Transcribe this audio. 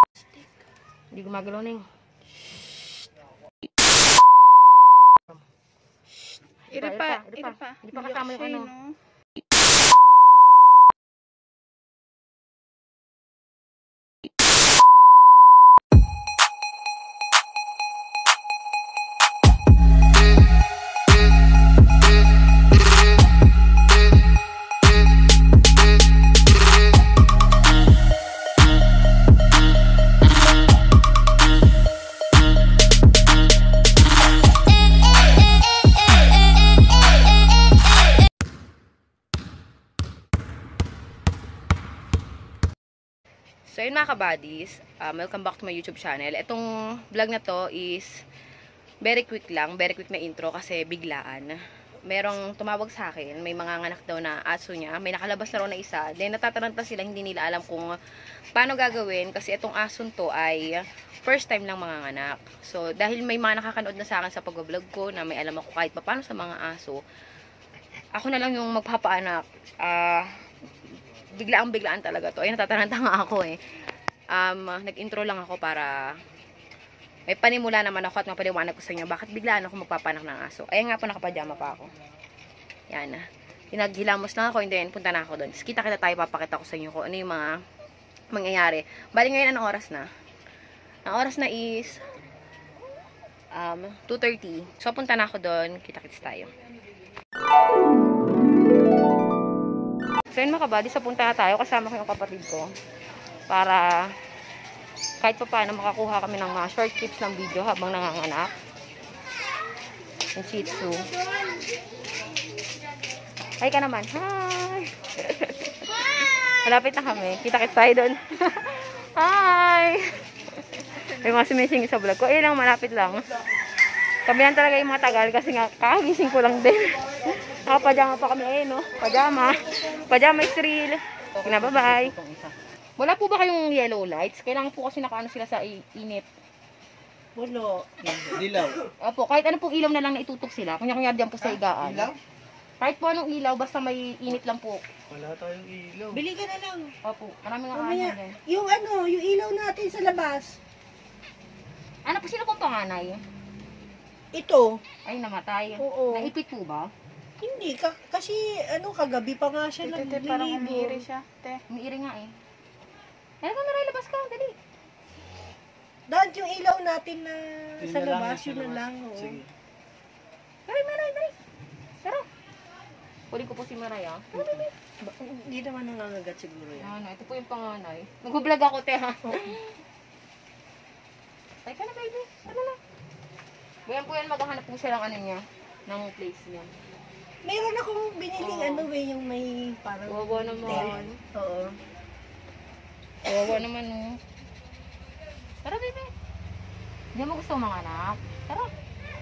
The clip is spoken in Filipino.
Hindi gumagalaw na yun. Ira Ira pa, pa, ira ira pa. pa. Hindi pa kasama yung ano. Mga kabadis, um, welcome back to my YouTube channel. Itong vlog na to is very quick lang, very quick na intro kasi biglaan. Merong tumawag sa akin, may mga nganak daw na aso niya, may nakalabas na raw na isa. Then natataranta sila, hindi nila alam kung paano gagawin kasi itong ason to ay first time lang mga nganak. So dahil may mga nakakanood na sa akin sa pag-vlog ko na may alam ako kahit paano sa mga aso, ako na lang yung magpapaanak. Ah, biglaan biglaan talaga to. Ay, natataranta nga ako eh. Um, nag-intro lang ako para may panimula naman ako at mapaliwanag ko sa inyo bakit biglaan ako magpapanak ng aso. Ayan nga po, nakapajama pa ako. Yan. Pinaghilamos lang ako, and then punta na ako doon. Kita-kita tayo, papakita ko sa inyo kung ano yung mga mangyayari. Bali ngayon, anong oras na? Ang oras na is um, 2.30. So, punta na ako doon. Kita-kits tayo. So yun mga kabady, sa punta na tayo kasama ko yung kapatid ko para kahit pa paano makakuha kami ng mga short clips ng video habang nanganganak. Yung Shih Tzu. Hi ka naman. Hi! Malapit na kami. Kita-kits tayo doon. Hi! May mga sumising sa vlog ko. Eh lang, malapit lang. Kami lang talaga yung matagal kasi nga kakagising ko lang din. Nakapajama pa kami eh, no? Pajama. Pajama is real. Okay na, bye-bye. Wala po ba kayong yellow lights? Kailangan po kasi nakaano sila sa init. Wala. Dilaw. Opo, kahit ano pong ilaw na lang na itutok sila. Kunya-kunya diyan po sa igaan. Ilaw? Kahit po anong ilaw, basta may init lang po. Wala tayong ilaw. Bili ka na lang. Opo, maraming nga ano din. yung ano, yung ilaw natin sa labas. Ano po sino pong panganay? Ito. Ay, namatay. Oo. Naipit po ba? Hindi, ka, kasi ano, kagabi pa nga siya Tete, parang nagliligo. umiiri siya. Te. Umiiri nga eh. Ano ka, Maray, labas ka, dali. Dahil yung ilaw natin na Yun sa na lang, labas, yun na lang. oo. Sige. Maray, Maray, Maray. Tara. Kunin ko po si Maray, ah. Baby. Ba- Hindi naman nangangagat siguro yan. Ano, ito po yung panganay. Mag-vlog ako, te, ha? Tay ka na, baby. Tara na. Buyan po yan, maghahanap po siya ng ano niya, ng place niya. Meron akong biniling Oo. ano eh, yung may parang... Wawa naman. Oo. Wawa naman, oh. Tara, baby. Hindi mo gusto mga anak. Tara.